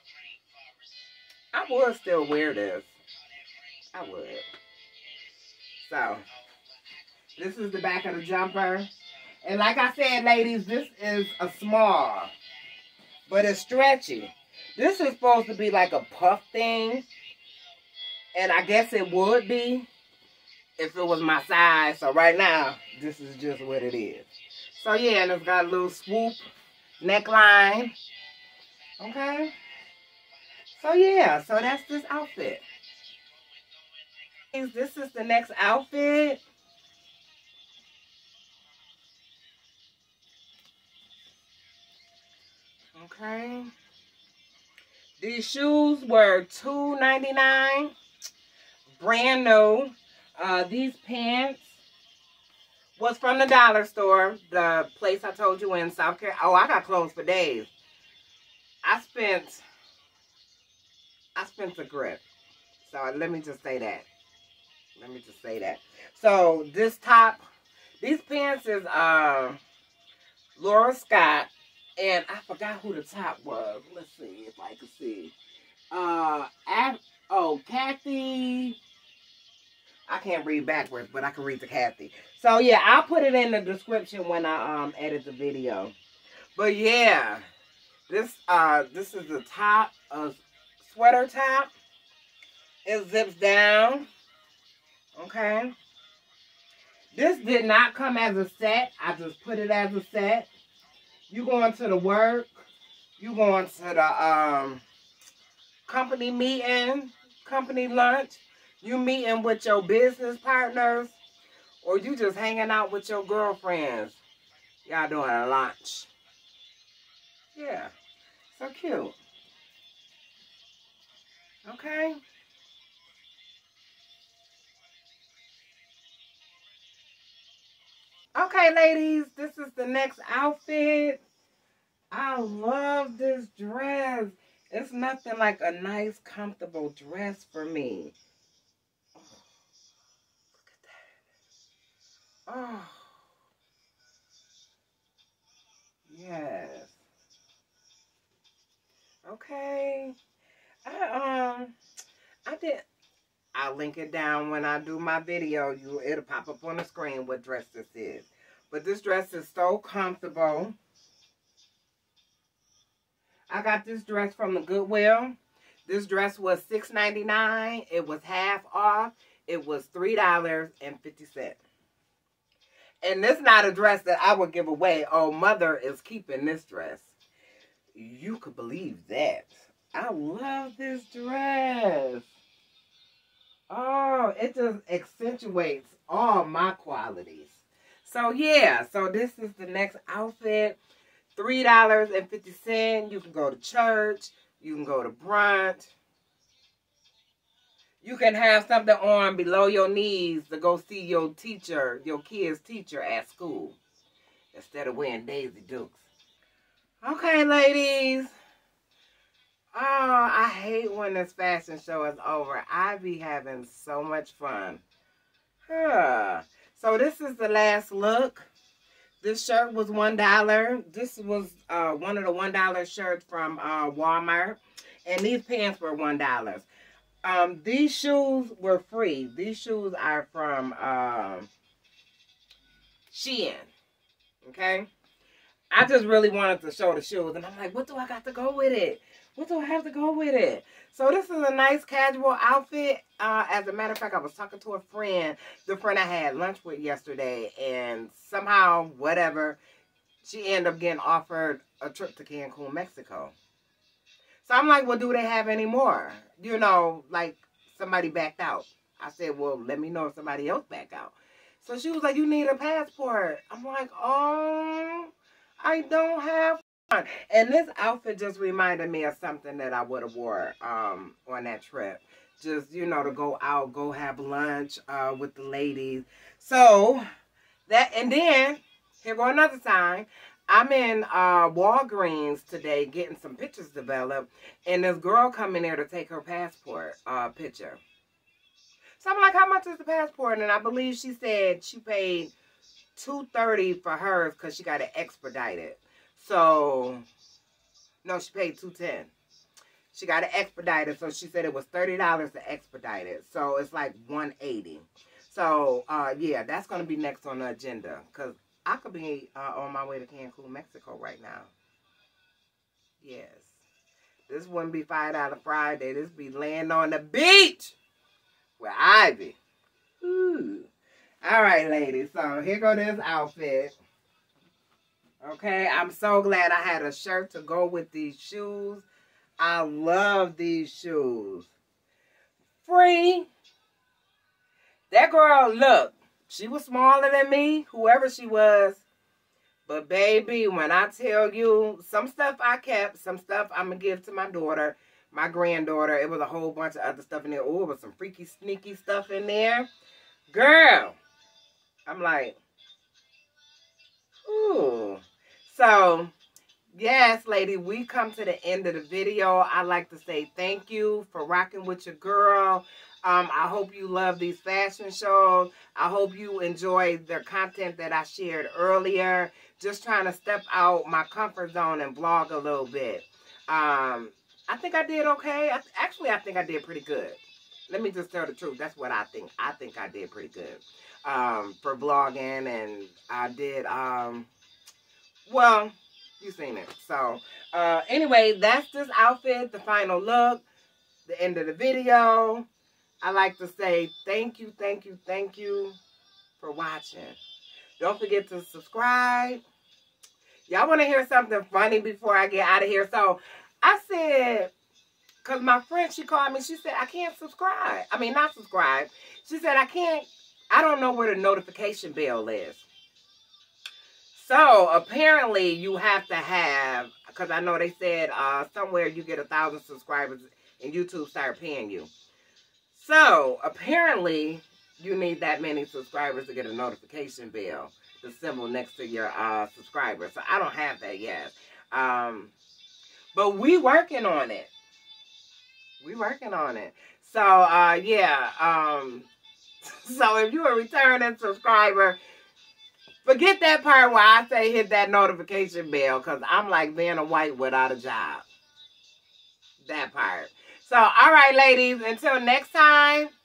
I would still wear this. I would. So, this is the back of the jumper. And like I said, ladies, this is a small, but it's stretchy. This is supposed to be like a puff thing. And I guess it would be if it was my size. So right now, this is just what it is. So yeah, and it's got a little swoop neckline. Okay. So yeah, so that's this outfit. This is the next outfit. Okay. These shoes were $2.99. Brand new. Uh, these pants was from the dollar store, the place I told you in South Carolina. Oh, I got clothes for days. I spent, I spent a grip. So let me just say that. Let me just say that. So this top, these pants is uh, Laura Scott. And I forgot who the top was. Let's see if I can see. Uh, oh, Kathy I can't read backwards, but I can read to Kathy. So yeah, I'll put it in the description when I um edit the video. But yeah, this uh this is the top of sweater top. It zips down. Okay. This did not come as a set. I just put it as a set. You going to the work. You going to the um company meeting, company lunch. You meeting with your business partners. Or you just hanging out with your girlfriends. Y'all doing a lunch. Yeah. So cute. Okay. Okay, ladies, this is the next outfit. I love this dress. It's nothing like a nice, comfortable dress for me. Oh, look at that. Oh. Yes. Okay. I um I did I'll link it down when I do my video. You it'll pop up on the screen what dress this is. But this dress is so comfortable. I got this dress from the Goodwill. This dress was $6.99. It was half off. It was $3.50. And this not a dress that I would give away. Oh, mother is keeping this dress. You could believe that. I love this dress. Oh, it just accentuates all my qualities. So, yeah. So, this is the next outfit. $3.50. You can go to church. You can go to brunch. You can have something on below your knees to go see your teacher, your kid's teacher at school. Instead of wearing Daisy Dukes. Okay, ladies. Oh, I hate when this fashion show is over. I be having so much fun. Huh. So this is the last look. This shirt was $1. This was uh, one of the $1 shirts from uh, Walmart. And these pants were $1. Um, these shoes were free. These shoes are from uh, Shein. Okay? I just really wanted to show the shoes. And I'm like, what do I got to go with it? What do I have to go with it? So this is a nice casual outfit. Uh, as a matter of fact, I was talking to a friend, the friend I had lunch with yesterday, and somehow, whatever, she ended up getting offered a trip to Cancun, Mexico. So I'm like, well, do they have any more? You know, like somebody backed out. I said, well, let me know if somebody else back out. So she was like, you need a passport. I'm like, oh, I don't have. And this outfit just reminded me of something that I would have wore um, on that trip. Just, you know, to go out, go have lunch uh, with the ladies. So, that, and then, here go another sign. I'm in uh, Walgreens today getting some pictures developed, and this girl come in there to take her passport uh, picture. So I'm like, how much is the passport? And I believe she said she paid two thirty for hers because she got it expedited. So, no, she paid two ten. She got it expedited, so she said it was thirty dollars to expedite it. So it's like one eighty. So uh, yeah, that's gonna be next on the agenda because I could be uh, on my way to Cancun, Mexico right now. Yes. This wouldn't be five dollar Friday. This be laying on the beach with Ivy. Ooh. All right, ladies. So here go this outfit. Okay, I'm so glad I had a shirt to go with these shoes. I love these shoes. Free. That girl, look, she was smaller than me, whoever she was. But baby, when I tell you, some stuff I kept, some stuff I'm going to give to my daughter, my granddaughter. It was a whole bunch of other stuff in there. Oh, it was some freaky, sneaky stuff in there. Girl, I'm like, ooh. So, yes, lady, we come to the end of the video. I'd like to say thank you for rocking with your girl. Um, I hope you love these fashion shows. I hope you enjoy the content that I shared earlier. Just trying to step out my comfort zone and blog a little bit. Um, I think I did okay. I, actually, I think I did pretty good. Let me just tell the truth. That's what I think. I think I did pretty good um, for vlogging. And I did, um, well, you seen it. So, uh, anyway, that's this outfit, the final look. the end of the video. I like to say thank you, thank you, thank you for watching. Don't forget to subscribe. Y'all want to hear something funny before I get out of here? So I said, because my friend, she called me. She said, I can't subscribe. I mean, not subscribe. She said, I can't, I don't know where the notification bell is. So apparently you have to have, because I know they said uh, somewhere you get a thousand subscribers and YouTube start paying you. So apparently you need that many subscribers to get a notification bell, the symbol next to your uh. So I don't have that yet. Um, but we working on it. We working on it. So uh, yeah. Um, so if you're a returning subscriber, forget that part where I say hit that notification bell because I'm like being a white without a job. That part. So, all right, ladies, until next time,